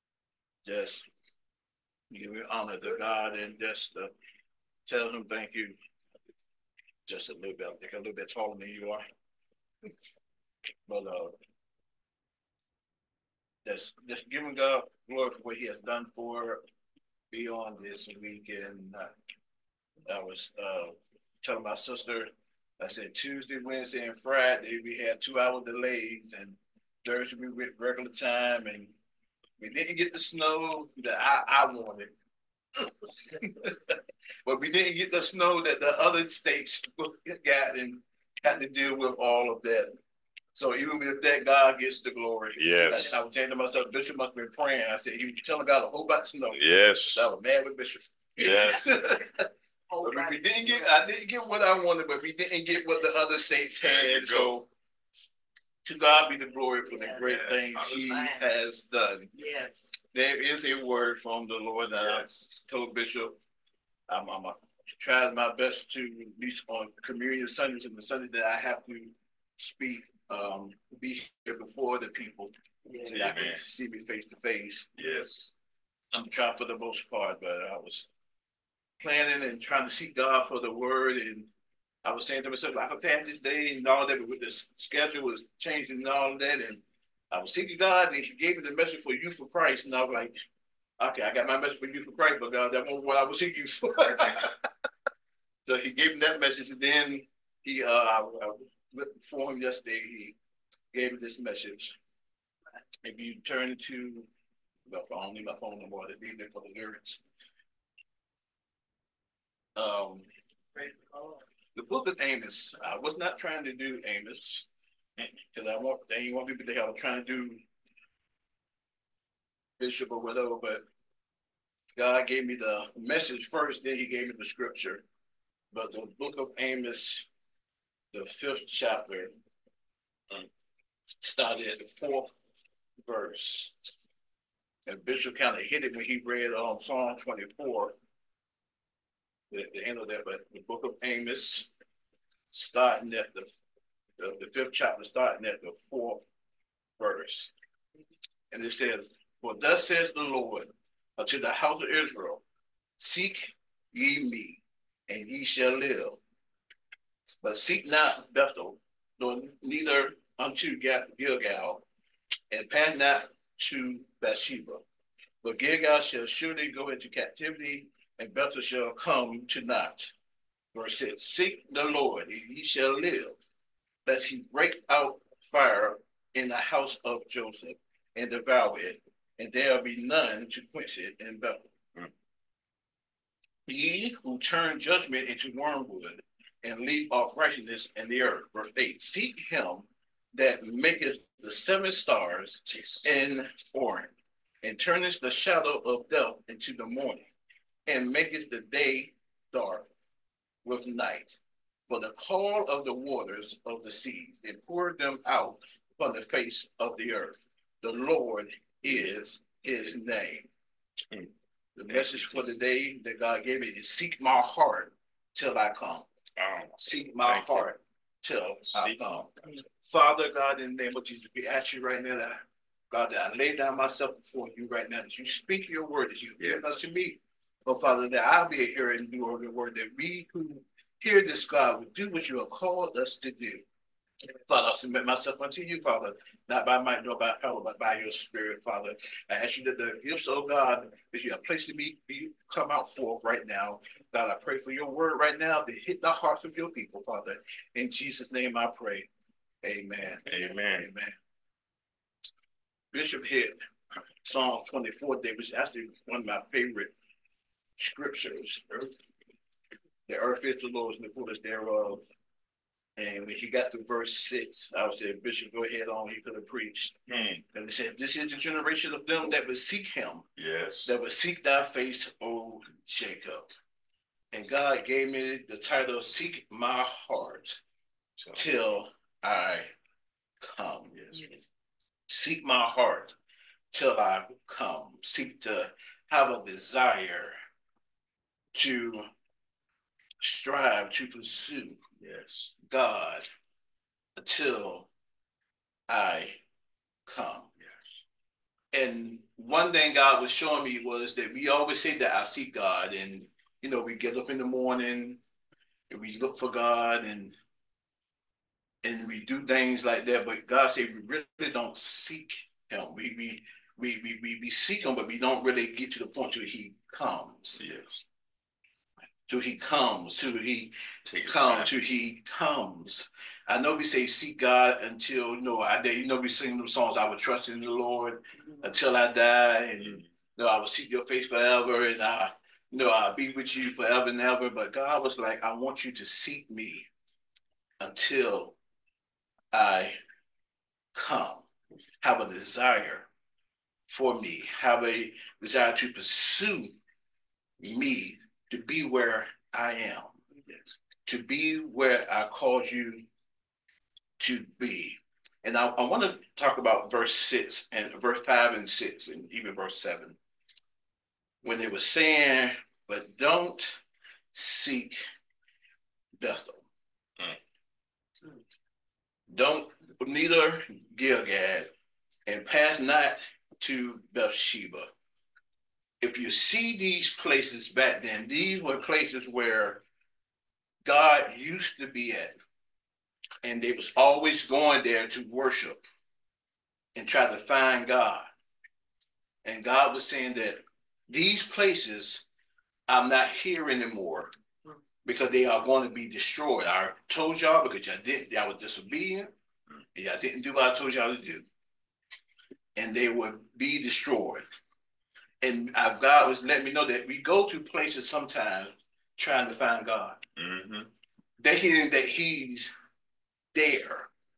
Just give honor to God and just uh, tell him thank you. Just a little bit, I think a little bit taller than you are. But uh, just, just giving God glory for what he has done for beyond this week. And uh, I was uh, telling my sister, I said Tuesday, Wednesday, and Friday, we had two hour delays, and Thursday we went regular time, and we didn't get the snow that I, I wanted. but we didn't get the snow that the other states got and had to deal with all of that. So even if that God gets the glory. Yes. I, I was saying to myself, Bishop must have been praying. I said, was telling God a whole bunch of snow. Yes. I was mad with Bishop. Yeah. But we didn't get, I didn't get what I wanted, but we didn't get what the other states had. So to God be the glory for the great things He has done. Yes. There is a word from the Lord that Yes. I told Bishop. I'm, I'm trying my best to, at least on communion Sundays and the Sunday that I have to speak, um, be here before the people. So y'all can see me face to face. Yes. I'm trying for the most part, but I was planning and trying to seek God for the word. And I was saying to myself, I could have this day and all that, but with the schedule was changing and all that. And I was seeking God and he gave me the message for you for Christ. And I was like, okay, I got my message for you for Christ, but God, that wasn't what I was seeking you for. so he gave me that message. And then he, uh, I, I before him yesterday, he gave me this message. If you turn to, well, I don't need my phone no more to read it for the lyrics. Um, the book of Amos, I was not trying to do Amos. Cause I want, they want people to think I was trying to do Bishop or whatever, but God gave me the message first, then he gave me the scripture. But the book of Amos, the fifth chapter, um, started at the fourth verse. And Bishop kind of hit it when he read um Psalm twenty-four. The, the end of that, but the book of Amos, starting at the, the, the fifth chapter, starting at the fourth verse. And it says, For thus says the Lord unto the house of Israel, seek ye me, and ye shall live. But seek not Bethel, nor neither unto Gilgal, and pass not to Bathsheba. But Gilgal shall surely go into captivity, and Bethel shall come to naught. Verse six, seek the Lord, and ye shall live, lest he break out fire in the house of Joseph and devour it, and there be none to quench it in Bethel. Hmm. Ye who turn judgment into wormwood and leave off righteousness in the earth. Verse eight, seek him that maketh the seven stars in Orion, and turneth the shadow of death into the morning, and maketh the day dark with night. For the call of the waters of the seas, and pour them out upon the face of the earth. The Lord is his name. Hmm. The message for the day that God gave me is seek my heart till I come. Um, Seek my Thank you. heart till I come. Father God, in the name of Jesus, we ask you right now that God, that I lay down myself before you right now, that you speak your word, that you give unto me. Oh, Father, that I'll be a hearer and doer of your word, that we who hear this, God, will do what you have called us to do. Father, I submit myself unto you, Father, not by might nor by power, but by your spirit, Father. I ask you that the gifts, oh God, that you have placed in me, be come out forth right now. God, I pray for your word right now to hit the hearts of your people, Father. In Jesus' name I pray. Amen. Amen. Amen. Bishop hit Psalm 24, that was actually one of my favorite scriptures. The earth is the Lord's and the fullness thereof. And when he got to verse six, I would say, Bishop, go ahead on. He could have preached. Hmm. And he said, This is the generation of them that would seek him, Yes. that would seek thy face, O Jacob. And God gave me the title, Seek My Heart So, Till I Come. yes. Seek my heart till I come. Seek to have a desire to strive to pursue Yes. God until I come. And one thing God was showing me was that we always say that I seek God, and you know, we get up in the morning and we look for God and and we do things like that. But God said we really don't seek Him. We we we we we, we seek Him, but we don't really get to the point where He comes. Yes. Till He comes. Till He Take come till he comes. I know we say seek God until you know I you know we sing those songs. I would trust in the Lord mm-hmm. until I die, and mm-hmm. you know I will seek your face forever, and I you know I'll be with you forever and ever. But God was like, I want you to seek me until I come. Have a desire for me. Have a desire to pursue me to be where I am Yes. to be where I called you to be. And I, I want to talk about verse six and verse five and six and even verse seven. When they were saying, but don't seek Bethel. Mm. Don't neither Gilgal and pass not to Bathsheba. If you see these places back then, these were places where God used to be at. And they was always going there to worship and try to find God. And God was saying that these places I'm not here anymore because they are going to be destroyed. I told y'all because y'all didn't, y'all was disobedient. and Y'all didn't do what I told y'all to do. And they would be destroyed. And uh, God was letting me know that we go to places sometimes trying to find God Mm-hmm. thinking that he's there.